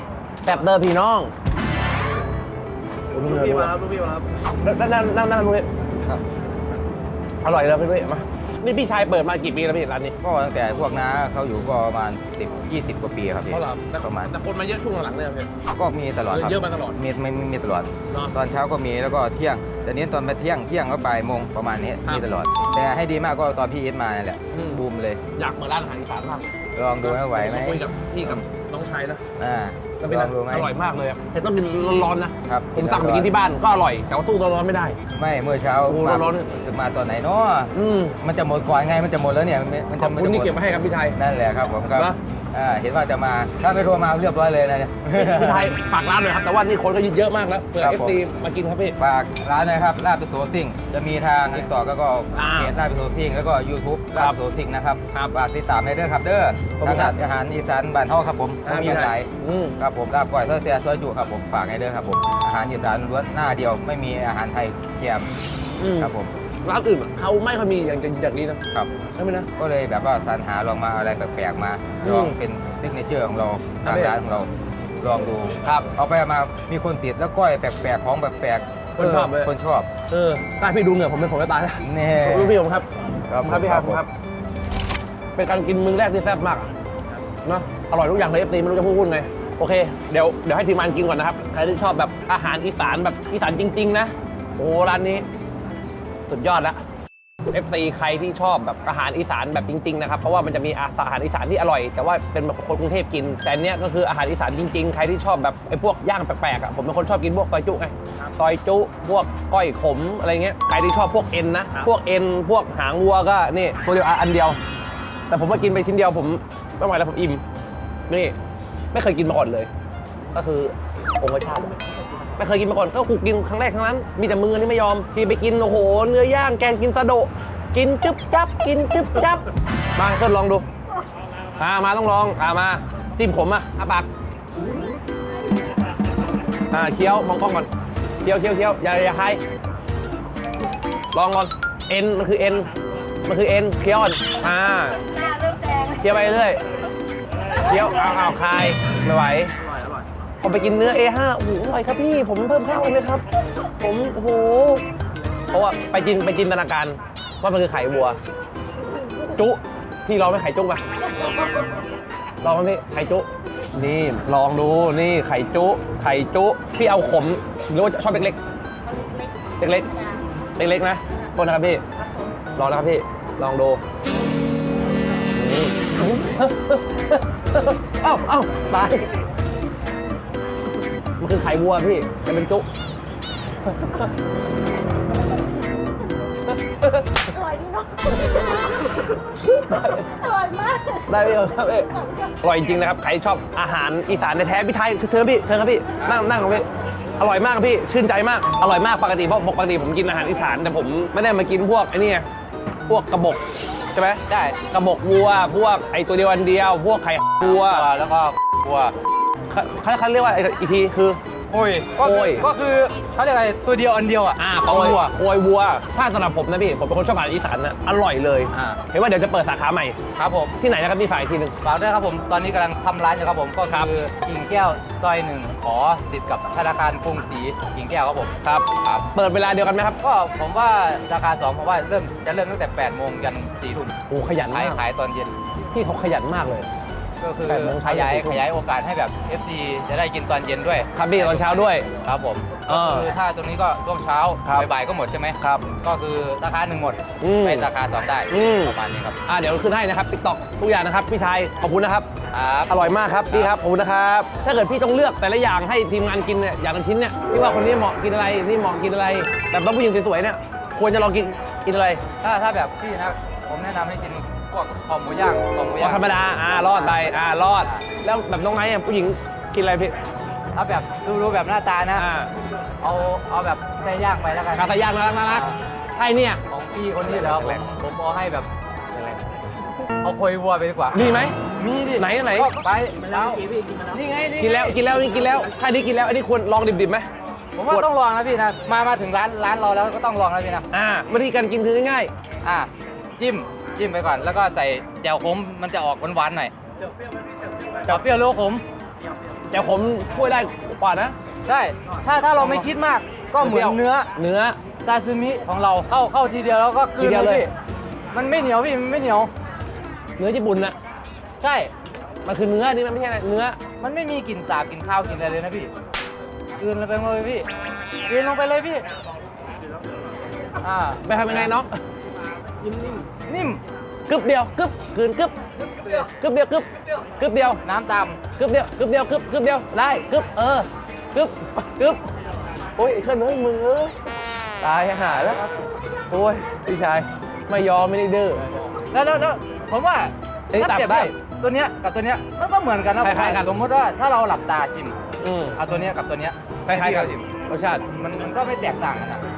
แซ่บเตอร์พี่น้องลูกพี่มาครับลูกพี่มาครับนั่งนั่งนั่งนั่งตรงนี้ครับอร่อยเลยพี่พี่มา นี่พี่ชายเปิดมากี่ปีแล้วพี่ร้านนี้ ก็ตั้งแต่พวกน้าเขาอยู่ก็ประมาณ10 20 กว่าปีครับพี่ประมาณ แต่คนมาเยอะช่วงหลังเลยพี่ ก็มีตลอดครับเยอะมาตลอดมีมีมีมีตลอด เนอะตอนเช้าก็มีแล้วก็เที่ยง แต่นี้ตอนมาเที่ยงเที่ยงก็บ่ายโมงประมาณนี้ครับมีตลอด แต่ให้ดีมากก็ตอนพี่เอสมานั่นแหละอืม บูมเลย อยากเปิดร้านอาหารอีสานมากลองดูว่าไหวไหมผคุยกับพี่กับน้องชายนะ อ่า แล้วเป็นลองดูไหม อร่อยมากเลยอะแต่ต้องกินร้อนๆนะ ครับผมสั่งไปกินที่บ้านก็อร่อย แต่ว่าตู้ร้อนๆไม่ได้ ไม่เมื่อเช้าโอ้มาร้อนจะมาตอนไหนเนาะอืมมันจะหมดก่อนไงมันจะหมดแล้วเนี่ยมันมันขจะอบมันคุณจะหมที่ดเก็บมาให้ครับพี่ไทย นั่นแหละครับผมครับนะ อ่าเห็นว่าจะมาถ้าไม่โทรมาเรียบร้อยเลยนะเนี่ยพี่ไทยฝากร้านหน่อยครับ แต่ว่านี่คนก็เยอะมากแล้วเผื่อครับเอฟผม ซีมากินครับพี่ ฝากร้านนะครับลาบเป็นโซซิ่งจะมีทางทิกตอกแล้วก็อ่าเพจลาบเป็นโซซิ่งแล้วก็ยูทูบครัลาบบเป็นโซซิ่งนะครับครับฝากติดตามในเด้อครับเด้อขอบคุณครับ อาหารอีสานบ้านเฮาครับผมก็มีหลาย อืม ครับผมลาบก้อยซอยเสียซอยจุครับผมฝากให้เด้อครับผมอาหารอีสานล้วนหน้าเดียวไม่มีอาหารไทยเทียมอืม ครับผม ร้านอื่นอะเขาไม่ค่อยมีอย่างอย่างนี้นะครับ ใช่ไหมนะ ก็เลยแบบว่าสรรหาลองมาอะไรแปลกๆมาอืมลองเป็นซิกเนเจอร์ของเราครัทาบงร้านของเราลองดูครับเอาไปเอามามีคนติดแล้วก้อยแปลกๆของแปลกๆคนชอบเลยคนชอบเออได้พี่ดูเหงื่อผมเป็นผมจะตายแล้วแน่ขอบคุณพี่ผมครับครับครับพี่ครับผมครับ เป็นการกินมื้อแรกที่แซ่บมากอะเนาะอร่อยทุกอย่างเลยเอฟซีไม่รู้จะพูดพูดไงโอเคเดี๋ยวเดี๋ยวให้ทีมงานกินก่อนนะครับใครที่ชอบแบบอาหารอีสานแบบอีสานจริง ๆ นะโอ้ร้านนี้ สุดยอดแล้ว FC ใครที่ชอบแบบอาหารอีสานแบบจริงๆนะครับเพราะว่ามันจะมีอาหารอีสานที่อร่อย แต่ว่าเป็นแบบคนกรุงเทพกิน แต่อันเนี้ยก็คืออาหารอีสานจริงๆ ใครที่ชอบแบบไอ้พวกย่างแปลกๆอะผมเป็นคนชอบกินพวกซอยจุไงซอยจุพวกก้อยขมอะไรเงี้ยใครที่ชอบพวกเอ็นนะพวกเอ็นพวกหางวัวก็นี่ตัวเดียวอันเดียว แต่ผมมากินไปชิ้นเดียวผมไม่ไหวแล้วผมอิ่มนี่ไม่เคยกินมาก่อนเลย ก็คือองค์ชาติ ไม่เคยกินมาก่อนก็กูกินครั้งแรกครั้งนั้น มีแต่มือนี่ไม่ยอมที่ไปกินโอ้โหเนื้อย่างแกงกินสะโดะกินจึ๊บจับกินจึ๊บจับมาเพื่อนลองดูอ่ามาต้องลองอ่ามาจิ้มขมอะอาปากอ่าเคี้ยวมองกล้องก่อนเคี้ยวเคี้ยวเคี้ยวอย่าอย่าใครลองก่อนเอ็นมันคือเอ็นมันคือเอ็นเคี้ยวก่อนอ่าหน้าเริ่มแดงเคี้ยวไปเรื่อยเคี้ยวเอาเอาคายไม่ไหว ผมไปกินเนื้อ A5 โอ้โหอร่อยครับพี่ ผมเพิ่มข้าวเลยครับ ผมโอ้โหเพราะว่าไปจินไปจินตนาการว่ามันคือไข่วัว จุพี่ลองไหมไข่จุกไหมลองไหมพี่ไข่จุนี่ลองดูนี่ไข่จุ ไข่จุพี่เอาขมหรือว่าชอบเล็กๆเล็กๆเล็กๆนะโทษนะครับพี่ลองนะครับพี่ลองดูเอ้าเอ้าตาย คือไข่วัวพี่จะเป็นจุอร่อยดีเนาะอร่อยมากได้พี่ครับพี่อร่อยจริงๆนะครับใครชอบอาหารอีสานแท้ๆพี่ไทยเชิญครับพี่เชิญครับพี่นั่งนั่งครับพี่อร่อยมากครับพี่ชื่นใจมากอร่อยมากปกติเพราะปกติผมกินอาหารอีสานแต่ผมไม่ได้มากินพวกไอ้นี่ไงพวกกระบอกใช่ไหมได้กระบอกวัว พวกไอตัวเดียวอันเดียว พวกไข่วัวแล้วก็กลัว เขาเขาเขาเรียกว่าไอ้อีกทีคือ โอ้ยก็โอ้คือยก็คือเขาเรียกอะไรตัวเดียวอันเดียวอะอ่าขโอองยวัว โอยวัว ถ้าสำหรับผมนะพี่ ผมเป็นคนชอบอาหารอีสานนะอร่อยเลย อ่า เห็นว่าเดี๋ยวจะเปิดสาขาใหม่ ครับผมที่ไหนนะครับพี่ฝ่ายอีกทีหนึ่งฝากด้วยครับผมตอนนี้กำลังทำร้านอยู่ครับผมก็ครับ คือกิ่งแก้วซอยหนึ่งขอติดกับธนาคารกรุงศรีกิ่งแก้วครับผมครับ ครับ เปิดเวลาเดียวกันไหมครับก็ผมว่าราคาสองผมว่าเริ่มจะเริ่มตั้งแต่8โมงยัน4ทุ่มโอ้ขยันขายมากขายตอนเย็น พี่เขาขยันมากเลย ก็คือแปดโมงขเช้ายายถึงสี่ทุ่ม ขยายโอกาสให้แบบ FC จะได้กินตอนเย็นด้วยครับพี่ตอนเช้าด้วย ครับผมเออก็คือถ้าตรงนี้ก็ช่วงเช้าครับบ่ายๆก็หมดใช่ไหมครับก็คือราคาหนึ่งหมดอืมไปราคาสองได้อืม ประมาณนี้ครับอ่าเดี๋ยวขึ้นให้นะครับติ๊กต็อกทุกอย่างนะครับพี่ชายขอบคุณนะครับ ครับ อร่อยมากครับพี่ครับขอบคุณนะครับ ถ้าเกิดพี่ต้องเลือกแต่ละอย่างให้ทีมงานกินเนี่ยอย่างละชิ้นเนี่ยพี่ว่าคนนี้เหมาะกินอะไรนี่เหมาะกินอะไร แต่ต้องผู้หญิงสวยๆเนี่ยควรจะลองกินกินอะไร ถ้าถ้าแบบพี่นะผมแนะนำให้กิน พวกคอหมูย่างคอหมูอ๋ย่าองธรรมดา อ่ารอดไป อ่ารอด แล้วแบบน้องไม้อะผู้หญิงกินอะไรพี่ถ้าแบบดูดูแบบหน้าตานะ อ่าเอาเอาแบบไส้ย่างไปแล้วกันกาตายางน่ารักน่ารักใช่เนี่ย ของพี่คนนี้แล้วผมผมเอาให้แบบเอาโคยวัวไปดีกว่ามีไหม มีดิไหนไหน ก็ไปแล้วนี่ไงกินแล้ว กินแล้วนี่กินแล้วถ้านี้กินแล้ว อันนี้ควรลองดิบๆไหมผมว่าต้องลองนะพี่นะ มามาถึงร้านร้านเราแล้วก็ต้องลองนะพี่นะ อ่าวิธีการกินคือง่ายอะจิ้ม จิ้มไปก่อน แล้วก็ใส่แจ่วขมมันจะออกหวานๆหน่อยแจ่วเปรี้ยวหรือว่าขมๆแต่ผมช่วยได้กว่านะ ใช่ถ้าถ้าเราไม่คิดมากก็เหมือนเนื้อเนื้อซาซิมิของเราเข้าเข้าทีเดียวแล้วก็กลืทีนเดียวเลยพี่มันไม่เหนียวพี่มันไม่เหนียว เนื้อญี่ปุ่นน่ะใช่ มันคือเนื้อนี่มันไม่ใช่อะไรเนื้อ มันไม่มีกลิ่นสาบกลิ่นข้าวกลิ่นอะไรเลยนะพี่กลืนลงไปเลยพี่กลืนลงไปเลยพี่อ่าไปทำยังไงน้องนิ่มกึบเดียวกึบคืนกึบกึบเดียวกึบกึบเดียวน้ำตามกึบเดียวกึบเดียวกึบกึบเดียวได้กึบเออกึบกึบโอ้ยไอ้เคลื่อนเฮ้ยมึงเอ้ยตายหาแล้วโอ้ยพี่ชายไม่ยอมไม่ได้ดื้อแล้วแล้วแล้วผมว่าเอ้ยถ้าเปรียบตับได้เทียบตัวเนี้ยกับตัวเนี้ยมันก็เหมือนกันนะคล้ายๆกันสมมติว่าถ้าเราหลับตาชิมอืมเอาตัวเนี้ยกับตัวเนี้ยคล้ายๆกันชิมรสชาติมันมันก็ไม่แตกต่างกันนะ